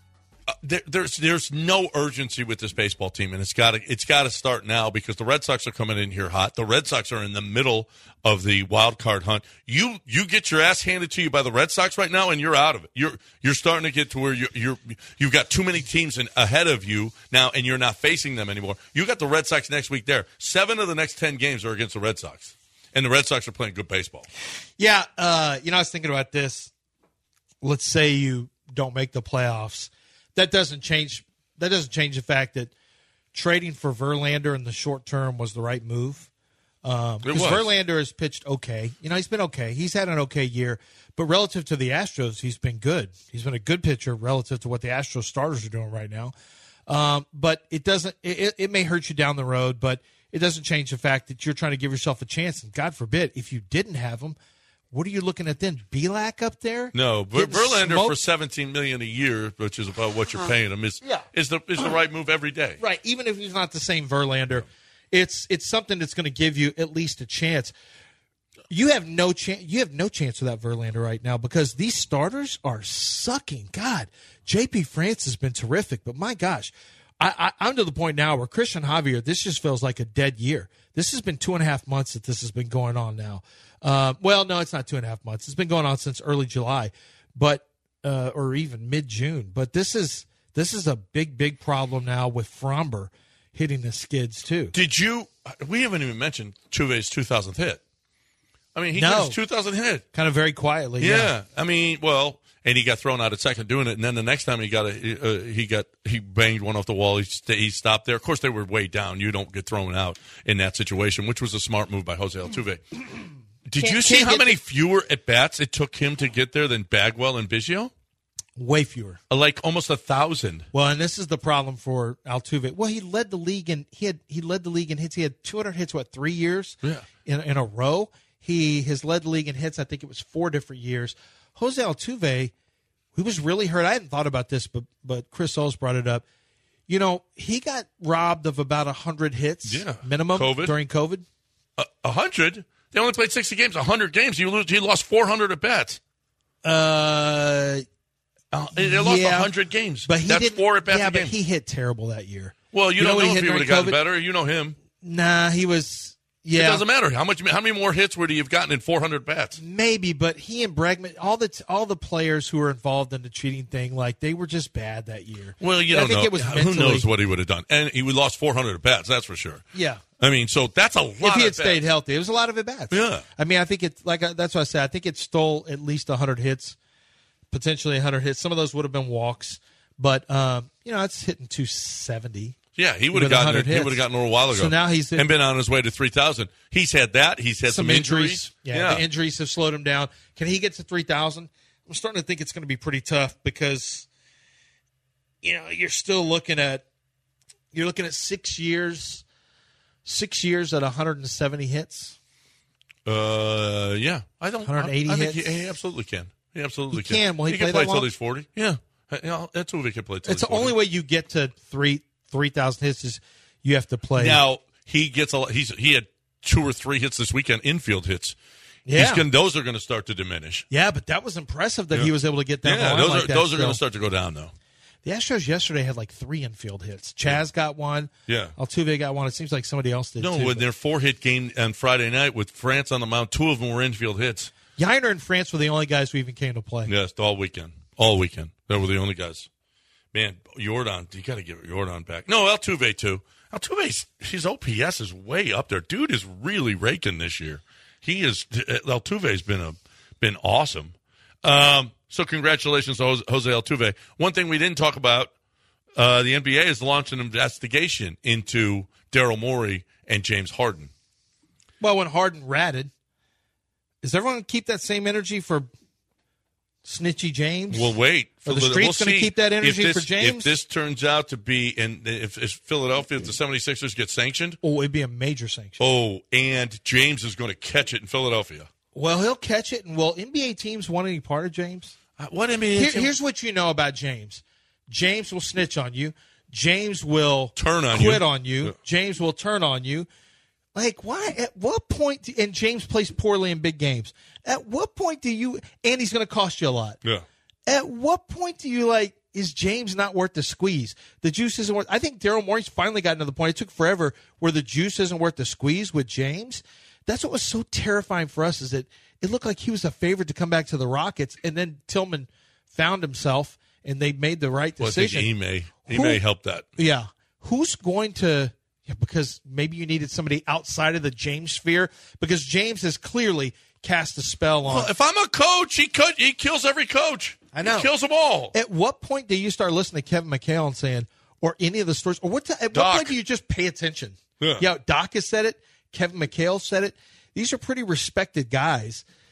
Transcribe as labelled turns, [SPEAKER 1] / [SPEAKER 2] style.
[SPEAKER 1] uh, there, there's there's no urgency with this baseball team, and it's got to it's got to start now because the Red Sox are coming in here hot. The Red Sox are in the middle of the wild card hunt. You you get your ass handed to you by the Red Sox right now, and you're out of it. You're you're starting to get to where you're, you're you've got too many teams in, ahead of you now, and you're not facing them anymore. You got the Red Sox next week. There, seven of the next ten games are against the Red Sox, and the Red Sox are playing good baseball.
[SPEAKER 2] Yeah, uh, you know, I was thinking about this. Let's say you don't make the playoffs. That doesn't change. That doesn't change the fact that trading for Verlander in the short term was the right move. Um,
[SPEAKER 1] It
[SPEAKER 2] because
[SPEAKER 1] was.
[SPEAKER 2] Verlander has pitched okay. You know, he's been okay. He's had an okay year, but relative to the Astros, he's been good. He's been a good pitcher relative to what the Astros starters are doing right now. Um, but it doesn't. It, it- it may hurt you down the road, but it doesn't change the fact that you're trying to give yourself a chance. And God forbid if you didn't have him, what are you looking at then? Belak up there?
[SPEAKER 1] No, Ver-
[SPEAKER 2] Getting
[SPEAKER 1] Verlander
[SPEAKER 2] smoked?
[SPEAKER 1] for seventeen million a year, which is about what you're paying him, is
[SPEAKER 2] Yeah.
[SPEAKER 1] is the is the right move every day.
[SPEAKER 2] Right. Even if he's not the same Verlander, it's it's something that's going to give you at least a chance. You have no chance. You have no chance without Verlander right now because these starters are sucking. God, J.P. France has been terrific, but my gosh, I, I, I'm to the point now where Christian Javier. This just feels like a dead year. This has been two and a half months that this has been going on now. Uh, well, no, it's not two and a half months. It's been going on since early July, but uh, or even mid June. But this is this is a big, big problem now with Fromber hitting the skids too.
[SPEAKER 1] Did you? We haven't even mentioned Tuve's 2000th hit. I mean, he
[SPEAKER 2] No.
[SPEAKER 1] got his 2000th hit.
[SPEAKER 2] Kind of very quietly.
[SPEAKER 1] Yeah. I mean, well, and he got thrown out at second doing it, and then the next time he got a, uh, he got he banged one off the wall. He st- he stopped there. Of course, they were way down. You don't get thrown out in that situation, which was a smart move by Jose Altuve. Did you see
[SPEAKER 2] can't
[SPEAKER 1] how
[SPEAKER 2] get
[SPEAKER 1] many fewer at bats it took him to get there than Bagwell and Biggio? Uh,
[SPEAKER 2] Way fewer.
[SPEAKER 1] Like almost a thousand.
[SPEAKER 2] Well, and this is the problem for Altuve. Well, he led the league in he had he led the league in hits. He had 200 hits what three years
[SPEAKER 1] Yeah.
[SPEAKER 2] in in a row. He has led the league in hits. I think it was four different years. Jose Altuve, he was really hurt. I hadn't thought about this, but but Chris Oles brought it up. You know, he got robbed of about hundred hits
[SPEAKER 1] Yeah.
[SPEAKER 2] minimum
[SPEAKER 1] COVID.
[SPEAKER 2] during COVID.
[SPEAKER 1] A hundred. They only played sixty games. A hundred games. He lose. He lost four hundred at bats.
[SPEAKER 2] Uh,
[SPEAKER 1] Uh, They they lost a
[SPEAKER 2] Yeah.
[SPEAKER 1] hundred games.
[SPEAKER 2] but he
[SPEAKER 1] That's
[SPEAKER 2] didn't.
[SPEAKER 1] four at bats
[SPEAKER 2] yeah,
[SPEAKER 1] a
[SPEAKER 2] but
[SPEAKER 1] game.
[SPEAKER 2] he hit terrible that year.
[SPEAKER 1] well, you, don't
[SPEAKER 2] what
[SPEAKER 1] know if
[SPEAKER 2] hit
[SPEAKER 1] he would have
[SPEAKER 2] during
[SPEAKER 1] gotten
[SPEAKER 2] COVID?
[SPEAKER 1] better. You know him.
[SPEAKER 2] Nah, he was. Yeah,
[SPEAKER 1] It doesn't matter how much, how many more hits would he have gotten in 400 bats?
[SPEAKER 2] Maybe, but he and Bregman, all the t- all the players who were involved in the cheating thing, like they were just bad that year.
[SPEAKER 1] Well, you
[SPEAKER 2] I
[SPEAKER 1] don't
[SPEAKER 2] think
[SPEAKER 1] know.
[SPEAKER 2] It was
[SPEAKER 1] Who
[SPEAKER 2] mentally-
[SPEAKER 1] knows what he would have done? And he would lost 400 at bats. That's for sure.
[SPEAKER 2] Yeah,
[SPEAKER 1] I mean, so that's a lot.
[SPEAKER 2] if he
[SPEAKER 1] of
[SPEAKER 2] had stayed
[SPEAKER 1] bats.
[SPEAKER 2] healthy, it was a lot of at bats.
[SPEAKER 1] Yeah.
[SPEAKER 2] I mean, I think it's like I- that's what I said. I think it stole at least hundred hits, potentially hundred hits. Some of those would have been walks, but um, you know, it's hitting two seventy.
[SPEAKER 1] yeah, he would have
[SPEAKER 2] with
[SPEAKER 1] gotten.
[SPEAKER 2] 100
[SPEAKER 1] He
[SPEAKER 2] hits.
[SPEAKER 1] would have gotten a little while ago.
[SPEAKER 2] So now he's-
[SPEAKER 1] and been on his way to 3,000. He's had that. He's had some,
[SPEAKER 2] Yeah, the injuries have slowed him down. Can he get to three thousand? I'm starting to think it's going to be pretty tough because, you know, you're still looking at you're looking at six years, six years at 170 hits.
[SPEAKER 1] Uh, yeah. I don't.
[SPEAKER 2] 180
[SPEAKER 1] I, I think
[SPEAKER 2] hits?
[SPEAKER 1] he, he absolutely can. He
[SPEAKER 2] He
[SPEAKER 1] absolutely
[SPEAKER 2] can. Will he
[SPEAKER 1] can
[SPEAKER 2] play that
[SPEAKER 1] till
[SPEAKER 2] long?
[SPEAKER 1] he's 40. Yeah. Uh, You know, that's what he can play till
[SPEAKER 2] It's the
[SPEAKER 1] he's 40.
[SPEAKER 2] only way you get to three three thousand hits is you have to play.
[SPEAKER 1] Now he gets a lot. He's he had two or three hits this weekend, infield hits. He's
[SPEAKER 2] Yeah.
[SPEAKER 1] gonna, those are going to start to diminish.
[SPEAKER 2] Yeah, but that was impressive that he was able to get that.
[SPEAKER 1] Yeah,
[SPEAKER 2] line
[SPEAKER 1] those
[SPEAKER 2] oh, like
[SPEAKER 1] are
[SPEAKER 2] that
[SPEAKER 1] those are going
[SPEAKER 2] still.
[SPEAKER 1] to start to go down though.
[SPEAKER 2] The Astros yesterday had like three infield hits. Chaz got one.
[SPEAKER 1] Yeah.
[SPEAKER 2] Altuve got one. It seems like somebody else did.
[SPEAKER 1] No,
[SPEAKER 2] too,
[SPEAKER 1] when
[SPEAKER 2] but-
[SPEAKER 1] their four hit game on Friday night with France on the mound, two of them were infield hits.
[SPEAKER 2] Yiner and France were the only guys who even came to play.
[SPEAKER 1] Yes, all weekend, all weekend. They were the only guys. Man, Jordan, you got to give Jordan back. No, Altuve too. Altuve's his OPS is way up there. Dude is really raking this year. He is. Altuve's been a been awesome. Um, so congratulations to Jose- Jose Altuve. One thing we didn't talk about uh, the NBA is launching an investigation into Daryl Morey and James Harden.
[SPEAKER 2] Well, when Harden ratted, is everyone gonna keep that same energy for Snitchy James?
[SPEAKER 1] We'll wait.
[SPEAKER 2] Are the
[SPEAKER 1] We'll
[SPEAKER 2] streets gonna
[SPEAKER 1] see
[SPEAKER 2] keep that energy
[SPEAKER 1] if this-
[SPEAKER 2] for James?
[SPEAKER 1] If this turns out to be, and if, if Philadelphia, if the 76ers get sanctioned,
[SPEAKER 2] oh, it'd be a major sanction.
[SPEAKER 1] oh, and James is going to catch it in Philadelphia.
[SPEAKER 2] Well, he'll catch it, and will NBA teams want any part of James?
[SPEAKER 1] Uh, What I mean,
[SPEAKER 2] Here, here's what you know about James. James will snitch on you. James will
[SPEAKER 1] Turn on
[SPEAKER 2] quit
[SPEAKER 1] you.
[SPEAKER 2] on you.
[SPEAKER 1] Yeah.
[SPEAKER 2] James will turn on you. Like why? At what point? do- and James plays poorly in big games. At what point do you? And he's going to cost you a lot.
[SPEAKER 1] yeah.
[SPEAKER 2] At what point do you like? Is James not worth the squeeze? The juice isn't worth. I think Daryl Morey's finally gotten to the point. It took forever where the juice isn't worth the squeeze with James. That's what was so terrifying for us is that it looked like he was a favorite to come back to the Rockets, and then Tillman found himself, and they made the right
[SPEAKER 1] Well, I think
[SPEAKER 2] decision.
[SPEAKER 1] Ime, Ime
[SPEAKER 2] Who-
[SPEAKER 1] helped that.
[SPEAKER 2] Yeah. Who's going to yeah, because maybe you needed somebody outside of the James sphere because James has clearly cast a spell on.
[SPEAKER 1] Well, if I'm a coach, he could, he kills every coach.
[SPEAKER 2] I know.
[SPEAKER 1] He kills them all.
[SPEAKER 2] at what point do you start listening to Kevin McHale and saying or any of the stories or what t- at what
[SPEAKER 1] Doc.
[SPEAKER 2] point do you just pay attention?
[SPEAKER 1] Yeah.
[SPEAKER 2] Doc has said it, Kevin McHale said it. These are pretty respected guys.